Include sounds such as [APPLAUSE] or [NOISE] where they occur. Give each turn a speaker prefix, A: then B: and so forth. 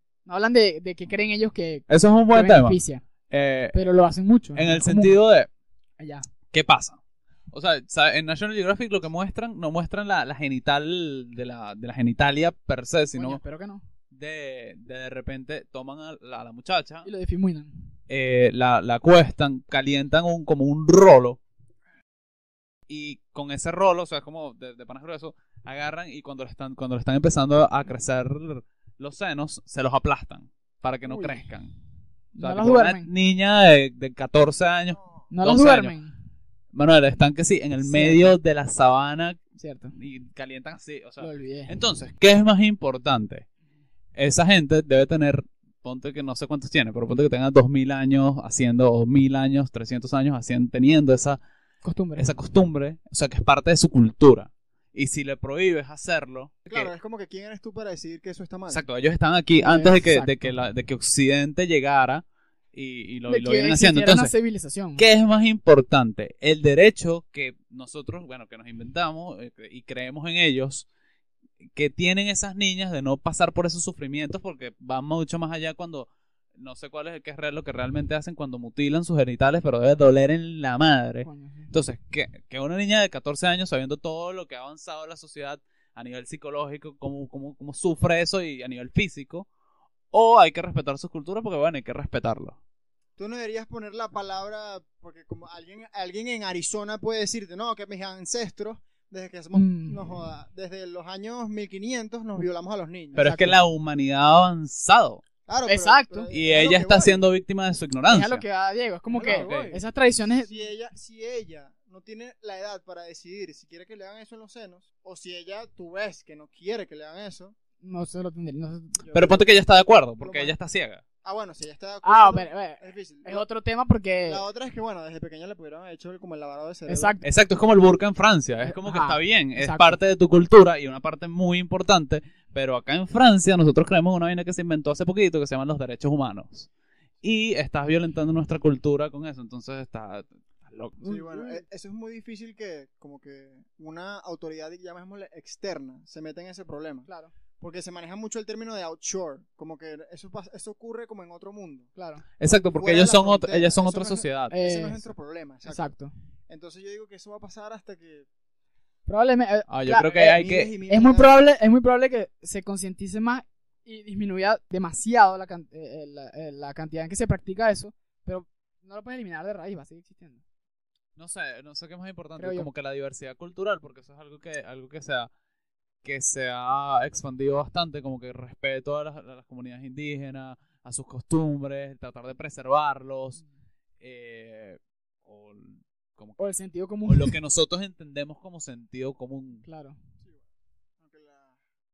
A: no hablan de, de que creen ellos que,
B: Eso es un
A: que
B: buen tema.
A: beneficia,
B: Eh,
A: pero lo hacen mucho.
B: en
A: es
B: el
A: común
B: sentido de,
A: allá.
B: ¿qué pasa? O sea, ¿sabe? en National Geographic lo que muestran, no muestran la, la genital de la, de la genitalia per se,
A: Coño,
B: sino
A: espero que no.
B: de de, de repente toman a la, a la muchacha,
A: Y lo difuminan.
B: eh, la, la cuestan, calientan un, como un rolo. Y con ese rolo, o sea, es como de, de panas grueso, agarran y cuando le están, cuando le están empezando a crecer los senos, se los aplastan para que no
A: Uy.
B: crezcan. O sea,
A: No
B: tipo,
A: los
B: una
A: duermen.
B: niña de, de 14 años.
C: No.
A: No los
B: 12 años.
A: duermen.
B: Manuel, están que sí, en el
A: Sí.
B: medio de la sabana
A: Cierto.
B: y calientan así. O sea,
A: Lo olvidé.
B: entonces, ¿qué es más importante? Esa gente debe tener, ponte que no sé cuántos tiene, pero ponte que tenga 2000 años haciendo, o 1000 años, 300 años haciendo, teniendo esa,
A: Costumbre.
B: esa costumbre, o sea, que es parte de su cultura. Y si le prohíbes hacerlo, que-
C: Claro, es como que quién eres tú para decidir que eso está mal.
B: exacto, ellos están aquí antes de que, de
A: Exacto.
B: que, la- de que Occidente llegara y, y lo,
A: De
B: y lo
A: que
B: vienen haciendo.
A: existiera
B: Entonces,
A: una civilización.
B: ¿Qué es más importante? El derecho que nosotros, bueno, que nos inventamos eh, y creemos en ellos, que tienen esas niñas de no pasar por esos sufrimientos porque van mucho más allá cuando, no sé cuál es el que es real, lo que realmente hacen cuando mutilan sus genitales, pero debe doler en la madre.
A: Coño, sí.
B: Entonces, que, que una niña de 14 años, sabiendo todo lo que ha avanzado la sociedad a nivel psicológico, cómo, cómo, cómo sufre eso y a nivel físico, o hay que respetar sus culturas porque, bueno, hay que respetarlo.
C: Tú no deberías poner la palabra, porque como alguien, alguien en Arizona puede decirte, no, que mis ancestros, desde que somos,
A: Mm.
C: no joda, desde los años 1500 nos violamos a los niños.
B: Pero es que la humanidad ha avanzado.
C: Claro, pero-
A: Exacto.
C: pero
B: Y
C: es a lo
B: ella
C: que
B: está
C: voy.
B: siendo víctima de
A: Es
B: su
A: a
B: ignorancia.
A: lo que va Diego. Es como
C: Es a
A: que
C: lo que voy.
A: esas tradiciones.
C: Si ella, si ella no tiene la edad para decidir si quiere que le hagan eso en los senos, o si ella, tú ves que no quiere que le hagan eso.
A: No se lo tendría. no se-
C: yo-
B: Pero ponte que ella está de acuerdo, porque
C: Lo
B: ella está ciega.
C: Ah, bueno, si ella está de
A: Ah,
C: acuerdo,
A: pero, eh,
C: es difícil.
A: es otro tema porque.
C: La otra es que, bueno, desde pequeña le pudieron haber hecho como el lavado de cerebro.
A: Exacto.
B: Exacto, es como el burka en Francia, es como que
A: Ajá,
B: está bien, es
A: exacto.
B: parte de tu cultura y una parte muy importante, pero acá en Francia nosotros creemos una vaina que se inventó hace poquito que se llaman los derechos humanos. Y estás violentando nuestra cultura con eso, entonces está, está loco.
C: Sí, bueno, e- eso es muy difícil que como que una autoridad, llamémosle externa, se meta en ese problema.
A: Claro,
C: Porque se maneja mucho el término de outshore, como que eso, pas- eso ocurre como en otro mundo.
A: claro.
B: Exacto, porque
C: Fuera
B: ellos
C: de la
B: son ot-
C: frontera,
B: ellas son
C: eso
B: otra
C: no es-
B: sociedad.
A: Eh,
C: Ese no es nuestro problema, exacto.
A: Exacto.
C: Entonces yo digo que eso va a pasar hasta que...
A: Probablemente. eh,
B: Ah, yo
A: claro,
B: creo que
A: eh,
B: hay
C: miles
B: que...
C: y miles
A: Es muy,
C: de-
A: probable, es muy probable que se concientice más y disminuya demasiado la, can- eh, eh, la, eh, la cantidad en que se practica eso, pero no lo puedes eliminar de raíz, va a seguir existiendo.
B: No sé, no sé qué es más importante,
A: Creo yo.
B: como que la diversidad cultural, porque eso es algo que, algo que se ha, que se ha expandido bastante, como que respeto a las, a las comunidades indígenas, a sus costumbres, tratar de preservarlos, eh, o como
A: O el sentido común.
B: o lo
A: [LAUGHS]
B: que nosotros entendemos como sentido común.
A: Claro.
C: Aunque la-